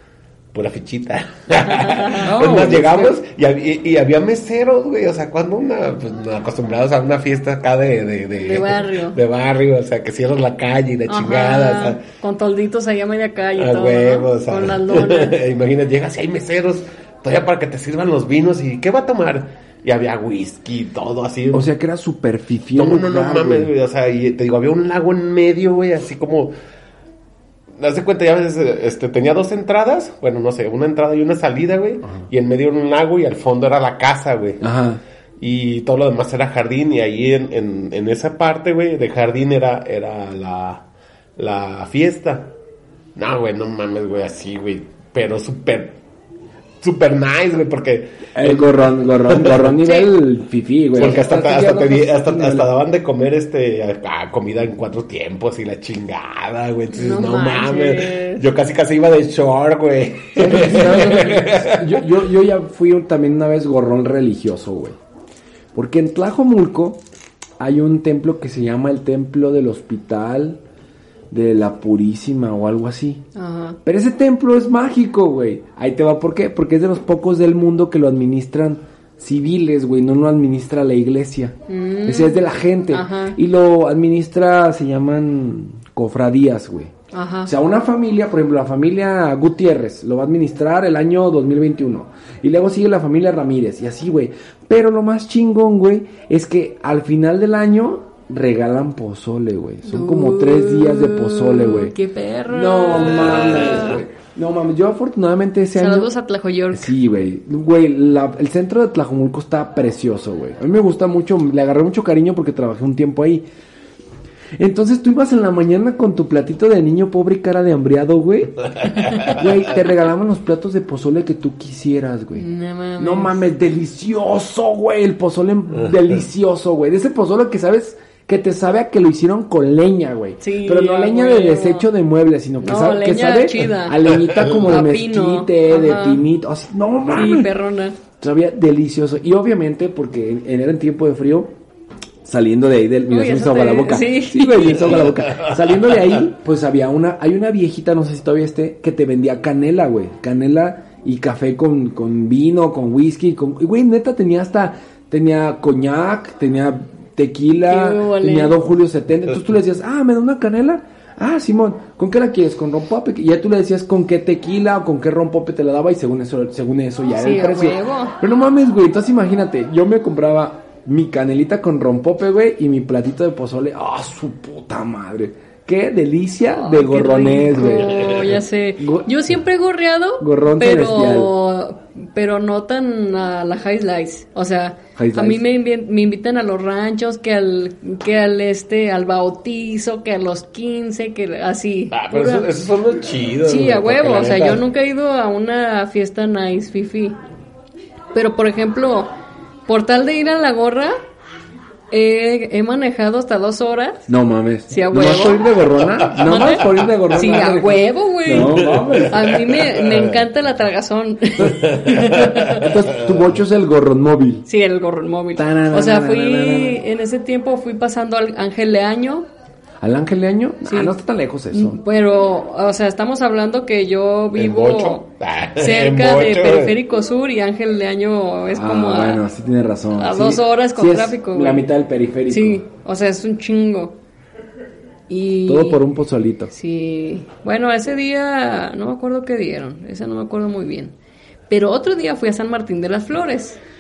pura fichita. es más, pues, llegamos y, hab- y- y había meseros, güey. O sea, cuando una, pues, no, acostumbrados a una fiesta acá de, de, De barrio. De barrio, o sea, que cierras la calle y la Ajá, chingada, o sea. Con tolditos ahí a media calle. y A todo, huevo, ¿no? o sea. Con las lonas. Imagínate, llegas y hay meseros todavía para que te sirvan los vinos y ¿qué va a tomar? Y había whisky, todo así. O sea que era super fifi. no, no, no mames, güey, O sea, y te digo, había un lago en medio, güey, así como. Haz de cuenta, ya ves, este, tenía dos entradas, bueno, no sé, una entrada y una salida, güey, y en medio era un lago y al fondo era la casa, güey. Ajá. Y todo lo demás era jardín. Y ahí en, en, en esa parte, güey, de jardín era, era la, la fiesta. No, güey, no mames, güey, así, güey. Pero súper, súper nice, güey, porque... El gorrón, gorrón, gorrón nivel fifi, güey. Porque hasta, Hasta hasta, ya te di- bajas hasta- nivel. hasta daban de comer este ah, comida en cuatro tiempos y la chingada, güey. Entonces, no, No mames. manches. Yo casi casi iba de short, güey. yo, yo, yo ya fui un- también una vez gorrón religioso, güey. Porque en Tlajomulco hay un templo que se llama el Templo del Hospital de la Purísima o algo así. Ajá. Pero ese templo es mágico, güey. Ahí te va, ¿por qué? Porque es de los pocos del mundo que lo administran civiles, güey. No lo administra la iglesia. Ese es de la gente. Ajá. Y lo administra, se llaman cofradías, güey. Ajá. O sea, una familia, por ejemplo, la familia Gutiérrez lo va a administrar el año 2021. Y luego sigue la familia Ramírez y así, güey. Pero lo más chingón, güey, es que al final del año regalan pozole, güey. Son como tres días de pozole, güey. Qué perro. No mames, güey. No mames, yo afortunadamente ese año. Saludos a Tlajoyork. Sí, güey. Güey, la- el centro de Tlajomulco está precioso, güey. A mí me gusta mucho, le agarré mucho cariño porque trabajé un tiempo ahí. Entonces tú ibas en la mañana con tu platito de niño pobre y cara de hambriado, güey. Güey, te regalaban los platos de pozole que tú quisieras, güey. No mames. No mames, delicioso, güey. El pozole delicioso, güey. De ese pozole que sabes que te sabe a que lo hicieron con leña, güey. Sí, Pero no a leña de huevo. desecho de muebles, sino que No, sabe, que leña sabe chida. a leñita como de A pino, mezquite, de ajá. pinito. Así, no mames. Sí, perrona. Sabía delicioso. Y obviamente, porque en- era en tiempo de frío, saliendo de ahí del. Mira, Uy, se me eso hizo agua te- la boca. sí. güey, me hizo agua la boca. Saliendo de ahí, pues había una. Hay una viejita, no sé si todavía esté, que te vendía canela, güey. Canela y café con, con vino, con whisky. Con, y, güey, neta, tenía hasta. Tenía coñac, tenía tequila, Qué huele. tenía Don Julio 70. Entonces tú le decías, ah, me da una canela. Ah, Simón, ¿con qué la quieres? ¿Con rompope? Y ya tú le decías con qué tequila o con qué rompope te la daba y según eso, según eso ya Sí, era el a precio. huevo. Pero no mames, güey. Entonces imagínate, yo me compraba mi canelita con rompope, güey, y mi platito de pozole. ¡Ah, su puta madre! ¡Qué delicia Ay, de Ah, qué gorronés, rico, güey! Ya sé. Go- Yo siempre he gorreado, Gorrón celestial. pero pero no tan a la high slice. O sea, High a mí slice. me, invi- me invitan a los ranchos, que al que al este al bautizo, que a los 15, que así. Ah, pero Pura- eso- esos son los chidos. Sí, güey, a porque huevo. la O sea, neta- yo nunca he ido a una fiesta nice, fifi. Pero, por ejemplo, por tal de ir a la gorra, he- he manejado hasta dos horas. No mames. Sí, a ¿Nomás huevo. por ir de gorrona? ¿Nomás por ir de gorrona? Sí, a huevo, güey. No mames. A mí me, me encanta la tragazón. Entonces, tu bocho es el gorrón móvil. sí, el gorrón móvil. Tararara, O sea, fui tararara. en ese tiempo fui pasando al Ángel Leaño, ¿Al Ángel de Año? Sí. Ah, no está tan lejos eso. pero o sea, estamos hablando que yo Bocho? vivo Ah, en cerca Bocho, de güey. Periférico Sur y Ángel Leaño es ah, como a- bueno, sí tienes razón. a Sí, dos horas con sí es tráfico, La güey. mitad del periférico. Sí, o sea, es un chingo. Y Todo por un pozolito. Sí, bueno, ese día no me acuerdo qué dieron, ese no me acuerdo muy bien. Pero otro día fui a San Martín de las Flores.